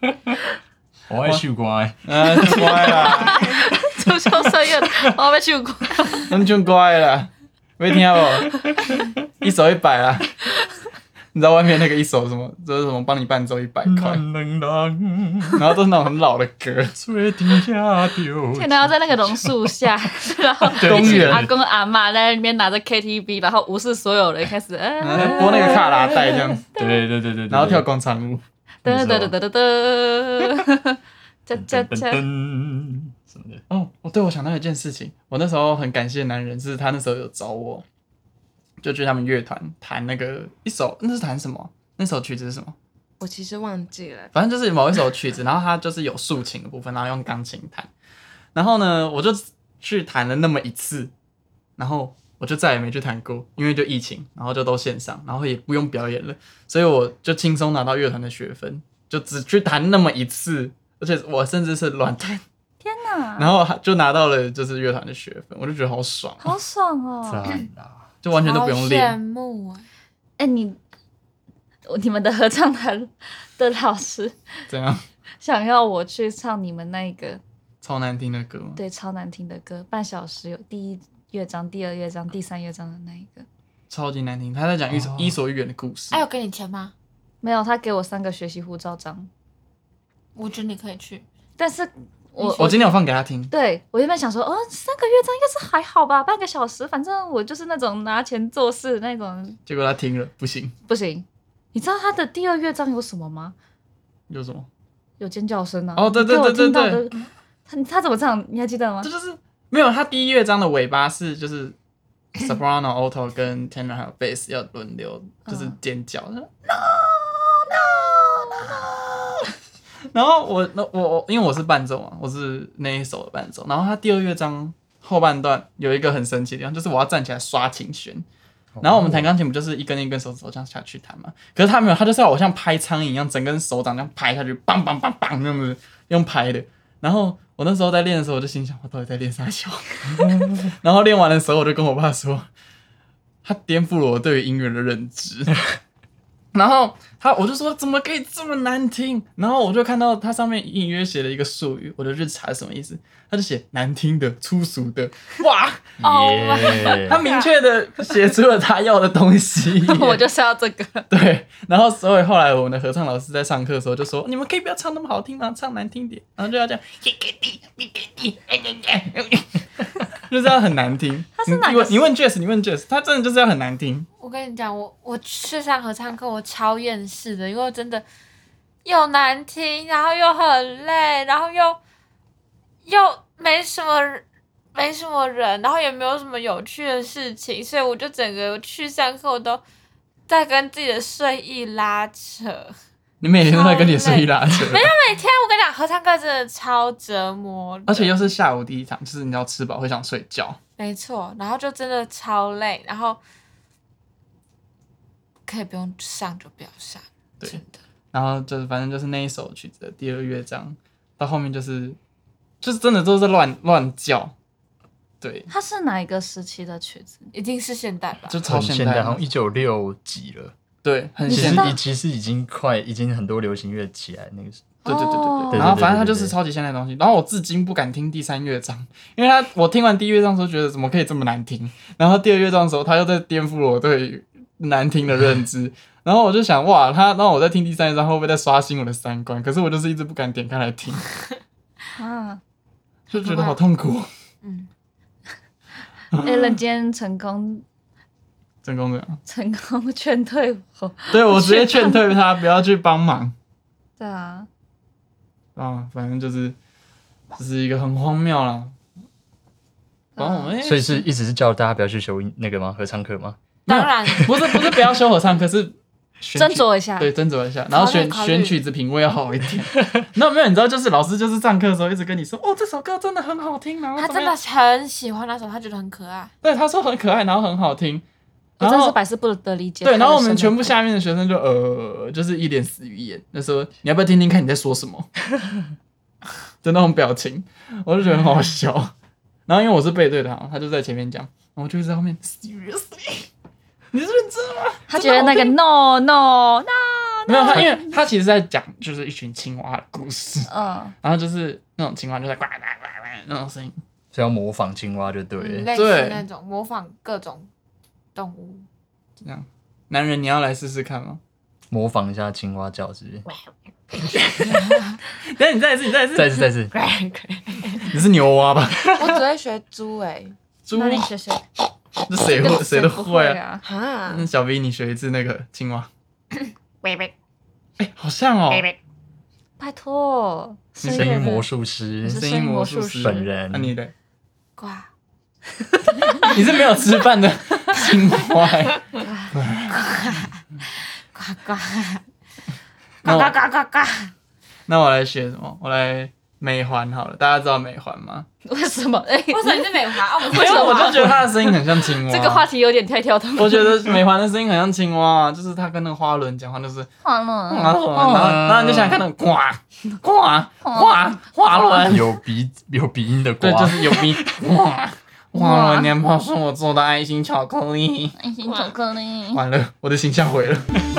我爱秀乖，嗯，乖啦，出修岁 月，我要被去过。很就乖啦，没听到不？一手一百啦，你知道外面那个一手什么，就是什么帮你伴奏一百块，暖冷 人，然后都是那种很老的歌。最底下丢。天哪，要在那个榕树下，然后公园阿公阿妈在那边拿着 KTV，然后无视所有人，开始然嗯呃，后播那个卡拉带这样，对对对对对，然后跳广场舞，噔噔噔噔噔噔，加加噔噔加，噔什么的，哦，哦，对，我想到一件事情，我那时候很感谢男人，是他那时候有找我，就去他们乐团弹那个一首，那是弹什么啊？那首曲子是什么？我其实忘记了，反正就是某一首曲子，然后它就是有竖琴的部分，然后用钢琴弹。然后呢，我就去弹了那么一次，然后我就再也没去弹过，因为就疫情，然后就都线上，然后也不用表演了，所以我就轻松拿到乐团的学分，就只去弹那么一次，而且我甚至是乱弹，天哪，然后就拿到了就是乐团的学分，我就觉得好爽，好爽哦！赞啊！就完全都不用好羡练。慕哎哎，你我你们的合唱团的老师怎样？想要我去唱你们那个超难听的歌吗？对超难听的歌，半小时有第一乐章、第二乐章、第三乐章的那一个。超级难听。他在讲一首《哦伊索寓言》的故事。哎，有给你钱吗？没有，他给我三个学习护照章，我觉得你可以去，但是我我今天有放给他听，对我原本想说，哦，三个乐章应该是还好吧，半个小时，反正我就是那种拿钱做事的那种，结果他听了不行，不行。你知道他的第二乐章有什么吗？有什么？有尖叫声啊！哦对对你给我对对听到对的。他他怎么唱？你还记得吗这？就是没有他第一乐章的尾巴是就是 soprano、alto 跟 tenor 还有 bass 要轮流就是尖叫。No no no！然后我那我我因为我是伴奏嘛，我是那一首的伴奏。然后他第二乐章后半段有一个很神奇的地方，就是我要站起来刷琴弦。然后我们弹钢琴不就是一根一根手指头这样下去弹嘛？可是他没有，他就是要我像拍苍蝇一样，整根手掌这样拍下去，梆梆梆梆那样子用拍的。然后我那时候在练的时候，我就心想，我到底在练啥小？然后练完的时候，我就跟我爸说，他颠覆了我对于音乐的认知。 然后他我就说怎么可以这么难听？然后我就看到他上面隐约写了一个术语，我就去查什么意思，他就写难听的、粗俗的，哇，哦。耶他明确的写出了他要的东西我就是要这个。 对，然后所以后来我们的合唱老师在上课的时候就说：“你们可以不要唱那么好听吗？唱难听点。”然后就要这样，哎 就是要很难听。他是哪个你问你问 Jess，你问 Jess，他真的就是要很难听。我跟你讲，我我去上合唱课，我超厌世的，因为我真的又难听，然后又很累，然后又又没什么没什么人，然后也没有什么有趣的事情，所以我就整个去上课我都在跟自己的睡意拉扯。你每天都在跟你睡衣拉扯，每天我跟你讲，合唱课真的超折磨的， 而且又是下午第一堂，就是你要吃饱会想睡觉。没错，然后就真的超累，然后可以不用上就不要上，对真的。然后就是反正就是那一首曲子的第二乐章，到后面就是就是真的都是乱乱叫，对，他是哪一个时期的曲子？一定是现代吧？就超很现现代，代好嘛像，一九六几了。对，很你其知实现代道。已其实已经快，已经很多流行乐起来那个时候。对对对对哦对，然后反正它对就对对对是超级现代的东西。然后我至今不敢听第三乐章，因为它我听完第一乐章的时候觉得怎么可以这么难听，然后第二乐章的时候它又在颠覆了我对于难听的认知。然后我就想，哇，他让我在听第三乐章会不会在刷新我的三观？可是我就是一直不敢点开来听，啊就觉得好痛苦。哦嗯， ，Allen 今天成功成功这样，成功劝退我。对我直接劝退他不要去帮忙对啊，啊，反正就是就是一个很荒谬啦。然后我们、所以是一直是叫大家不要去修音那个吗？合唱课吗？没有当然， 不是不是不要修合唱，可是选斟曲酌一下。对，斟酌一下，然后考虑选考虑选曲子品味要好一点。 那没有，你知道，就是老师就是上课的时候一直跟你说，哦，这首歌真的很好听，然后他怎么真的样？很喜欢那首，他觉得很可爱。对，他说很可爱，然后很好听，我然真的是后百思不得理解。对，然后我们全部，下面的学生就呃，就是一脸死鱼眼，就说你要不要听听看你在说什么 的那种表情，我就觉得很好笑。 然后因为我是背对他，他就在前面讲，然后我就一直在后面 seriously，你是认真吗？他觉得那个 no no no，没有他，因为他其实在讲就是一群青蛙的故事。嗯，然后就是那种青蛙就在呱呱呱呱那种声音，是要模仿青蛙就对嗯了。类似对那种模仿各种动物。这样。男人，你要来试试看吗？ 模仿一下青蛙叫是不是？等一下你再一次，你再一次，再次 再次，你是牛蛙吧？我只 会学猪哎、猪，那你学学，这谁这 会个谁都不会会啊。啊。哈那，小 V，你学一次那个青蛙， baby 哎，好像哦。 baby 拜托，你声声音乐魔的术师你是声音魔术声师音魔术师本人那你的，哇，你是没有吃饭的 青蛙欸。呱呱那呱我呱呱呱！那我来学什么？我来美环好了，大家知道美环吗？为什么？哎、为什么你是美华？啊，我没们有，我就觉得得他的声音很像青蛙。这个话，题有点太跳动。我觉得美环的声音很像青蛙，就是他跟那个花轮讲话，就是完嗯了，然后然后你就想看那呱呱呱花啊轮，有鼻有鼻音的瓜对，，就是有鼻哇。花轮年糕是我做的爱心巧克力。爱心巧克力。完了，我的形象毁了。